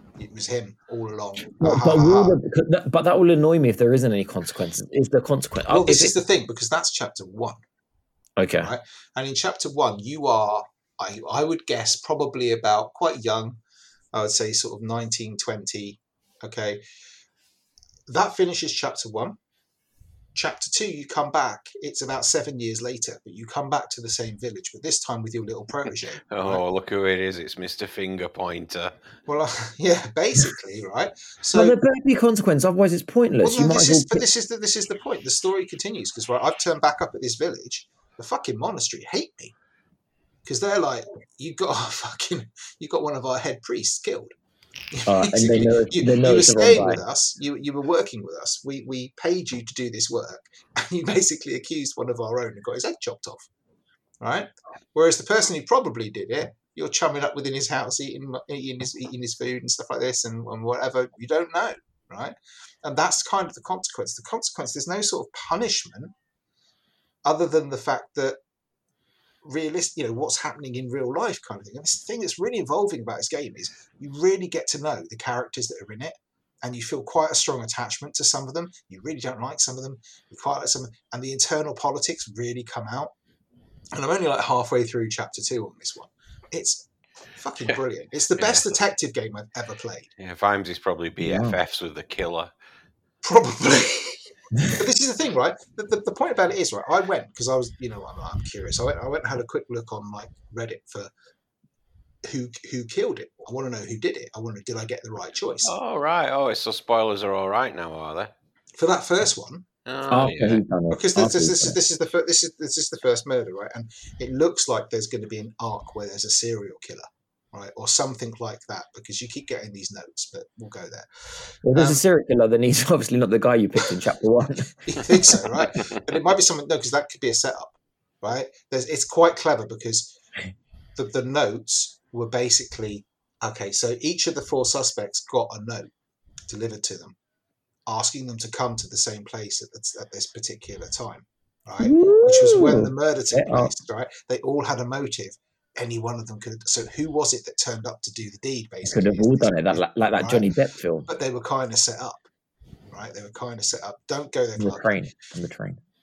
It was him all along. But, Ha, but, ha, will ha. the- could that- but that will annoy me if there isn't any consequences. Is there consequence? well, oh, this if is the thing, because that's chapter one. it- okay. right. And in chapter one, you are, I, I would guess, probably about quite young. I would say sort of 19, 20. Okay. That finishes chapter one. Chapter two, you come back. It's about seven years later, but you come back to the same village, but this time with your little protege. Oh, look who it is! It's Mister Finger Pointer. Well, yeah, basically, right? So. but there better be consequence, otherwise it's pointless. Well, you no, might as this well is, but this is the this is the point. The story continues because right, I've turned back up at this village. The fucking monastery hate me because they're like, you got our fucking, you got one of our head priests killed. Uh, and they Basically, know- you, they know you were it's the wrong staying guy. with us. You you were working with us. We we paid you to do this work, and you basically accused one of our own and got his head chopped off, right? Whereas the person who probably did it. You're chumming up within his house, eating, eating, his, eating his food and stuff like this, and, and whatever. You don't know. right? And that's kind of the consequence. The consequence, there's no sort of punishment other than the fact that realistic, you know, what's happening in real life kind of thing. And this thing that's really involving about this game is you really get to know the characters that are in it and you feel quite a strong attachment to some of them. You really don't like some of them. You quite like some, and the internal politics really come out. And I'm only like halfway through chapter two on this one. It's fucking Yeah. brilliant. It's the Yeah. best detective game I've ever played, Yeah, Vimes is probably BFFs with the killer. probably. but this is the thing, right? The, the, the point about it is, right? I went because I was, you know, I'm, I'm curious. I went, I went and had a quick look on like Reddit for who who killed it. I want to know who did it. I want to did I get the right choice Oh, right. Oh, so spoilers are all right now, are they? for that first one? Oh, After yeah. he's done it. because this, after he's this, this, done is- this is the fir- this is this is the first murder, right? And it looks like there's going to be an arc where there's a serial killer, right, or something like that. Because you keep getting these notes, but we'll go there. it. Well, there's um, a serial killer, then he's obviously not the guy you picked in chapter one. You think so, right? but it might be something no, because that could be a setup, right? There's, it's quite clever because the, the notes were basically okay. So each of the four suspects got a note delivered to them, asking them to come to the same place at, this- at this particular time, right? which was when the murder took Yeah. place, right? They all had a motive. Any one of them could. So who was it that turned up to do the deed? Basically, could have is- all is- done it, that, is- like, like that right? Johnny Depp film But they were kind of set up, right? They were kind of set up. Don't go there, on the Clark. train. On the train.